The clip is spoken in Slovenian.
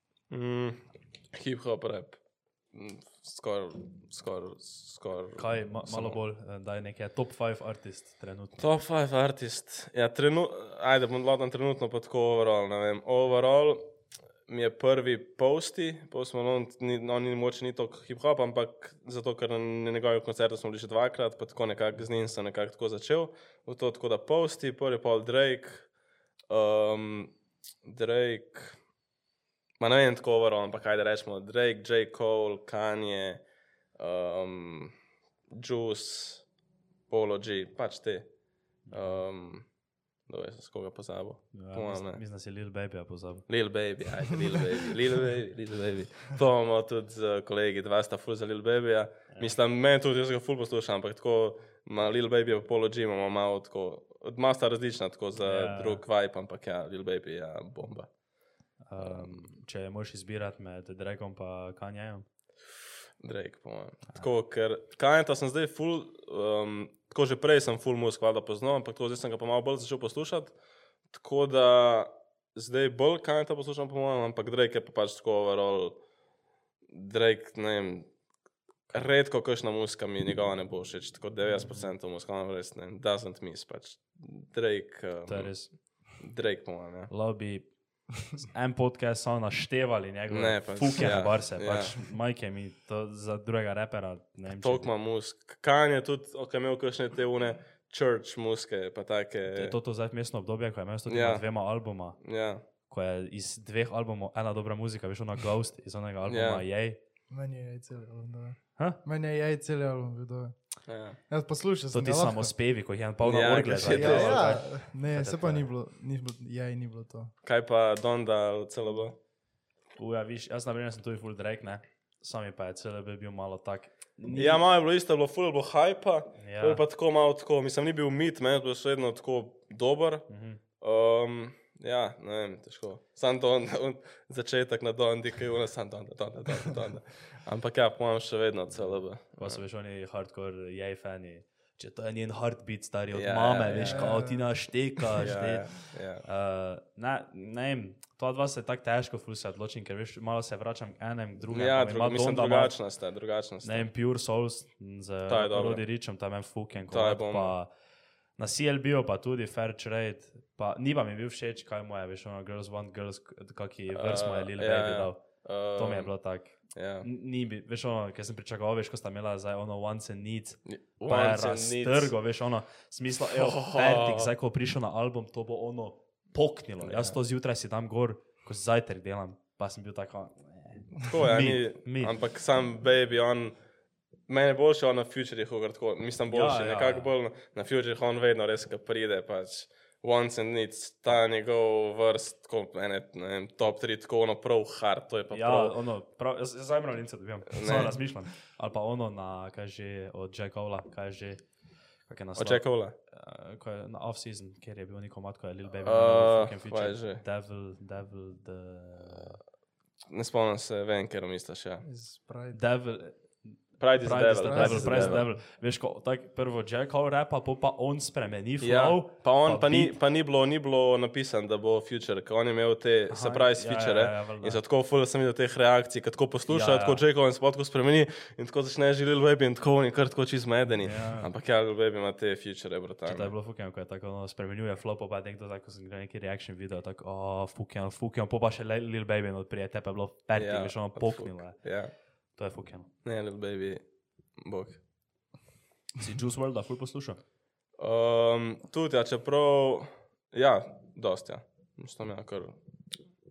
Mm, hip-hop rap. Skoraj. Kaj, ma, malo bolj, eh, da je nekaj top 5 artist trenutno. Top 5 artist. Ja, trenu, ajde, bom vladam trenutno pa tako overall, ne vem. Overall mi je prvi posti, post Malone, ni, no, ni moč ni toliko hip-hop, ampak zato, ker na njegovih koncertih smo bili že dvakrat, pa tako nekako z njim sem nekako tako začel. V to tako da posti, prvi pol Drake, um, Drake, ma ne vem tako overall, ampak ajde rečemo Drake, J. Cole, Kanye, um, Juice, Polo G, pač te. Um, Kdo je, s koga pozabil? Ja, mislim, mislim, da si Lil Baby pozabil. Lil Baby, ajde, Lil Baby, Lil Baby, Lil Baby. To imamo tudi z kolegi, dva sta full za Lil Baby. -ja. Mislim, meni tudi, jaz ga full poslušam, ampak tako, ma Lil Baby pa Polo G imamo malo tako, malo sta različna, tako za Ja. drug vibe, ampak ja, Lil Baby je ja, bomba. Um, če moraš izbirati med Drakeom in Kanyejem, Drake, po mojem. Tako, ker Kajenta sem zdaj full, um, tako že prej sem full musk, valjda poznal, ampak tako zdaj sem ga pa malo bolj začel poslušati. Tako da zdaj bolj Kajenta poslušam, po mojem, ampak Drake je pa pač tako overall. Drake, ne vem, redko kakšna muska mi njegova ne bo všeč, tako 90% muska, on res ne, doesn't miss pač. Drake, to um. Drake, po mojem, ja. Lobby, en podcast so naštevali njegove Ne, pač, fukene ja, barse, ja. pač majke mi, to za drugega repera, ne vem, če Tok ima musk. Kanje tudi, ok, imel kakšne te une church muske, pa take. je to, to zdaj mestno obdobje, ko je imel s tem Ja. dvema albuma, Ja, ko je iz dveh albumov ena dobra muzika, veš, ona Ghost iz onega albuma, Ja. yeah. jej. Meni je jaj celi album, da. Ha? Meni je jaj celi album, videl. Ja. Jaz poslušal To sem ti ga lahko. samo spevi, ko jih je en polno Ja, ja, orgle. to, Ja, to, ja. kaj. Ne, se pa to ni bilo, ni bilo, jaj ni bilo to. Kaj pa Donda ali CLB? Uja, viš, jaz na primer sem tudi full Drake, ne. Sami pa je CLB bil malo tak. Ni- Ja, malo je bilo isto, bilo full, je bilo hypa. Ja. Ja. Pa tako malo tako, mislim, ni bil mit, meni je bil še vedno tako dober. Mhm. Um, ja, ne vem, težko. Sam Don, on, začetek na Dondi, ki je bil sam Donda, Donda, Donda, Donda. Ampak ja, pomem še vedno CLB. Pa so veš oni hardcore jej fani. če to je njen heartbeat, stari od Ja, mame, ja, veš, ja. kao ti naštekaš. Te. ja, ja. Uh, ne, ne vem, to dva se tako težko ful se odločim, ker veš, malo se vračam k enem, drugemu. Ja, pa ima mislim, Donda drugačna sta, drugačna Ne sta. vem, Pure Souls z. Rodi Ričem, tam je fucking je kovat, bomba. Na CLB-u pa tudi Fair Trade, pa ni pa mi bil všeč, kaj mu je, veš, ono Girls Want Girls, kaki vers mu je Uh, Lil ja, Baby ja. dal. To mi je Um, bilo tako. Ja. Ni bi, veš, ono, ker sem pričakoval, veš, ko sta imela zdaj ono Once and Needs, pa je raztrgo, veš, ono, smisla, evo, Oh. Fertig, zdaj ko prišel na album, to bo ono poknilo. Ja. Jaz to zjutraj si tam gor, ko zajtrk delam, pa sem bil tako, Tako je, Mi, mi. ampak sam baby, on, meni je boljše on na futurih, tako, mislim boljše, Ja, ja, nekako ja. bolj na, na futurih on vedno res, ko pride, pač once and needs, ta njegov vrst, tako, ene, ne vem, top 3, tako ono prav hard, to je pa Ja, prav. ono, prav, jaz zdaj imam lince dobivam, samo razmišljam. Ali pa ono na, kaj že, od Jack Ola, kaj že, kak je naslov. Očekovala. Uh, ko je na off-season, kjer je bil neko matko, je Lil Baby. Uh, fucking kaj feature. že? Devil, Devil, the... Ne spomnim se, vem, ker misliš, ja. Iz Pride. Devil, Pride is Pride is devil. Pride Devil, is the Pride is devil. Devil. Veš, ko tak prvo Jack Ola repa, po pa on spremeni Ja, flow. pa on, pa, ni, beat. pa ni, bilo, ni bilo napisano, da bo future, ker on je imel te Aha, surprise ja, ja, feature. ja, ja, valjda. in tako ful sem videl teh reakcij, ko tako poslušajo, Ja, ja, tako ja. Jacob in se tako spremeni in tako začne že Lil Baby in tako oni kar tako čist medeni. Ja. Ampak ja, Lil Baby ima te feature, Če to je bilo fucking, ko je tako ono, spremenjuje flow, pa pa nekdo tako sem gledal neki reaction video, tako, oh, fucking, fucking, pa pa še Lil Baby odprije, te pa je bilo fertig, Ja, veš, ono poknilo. Ja, To je fucking. ne, Lil Baby, bog. Si Juice WRLD, ful poslušal? Um, tudi, ja, čeprav, ja, dosti, ja. Mislim, ja, kar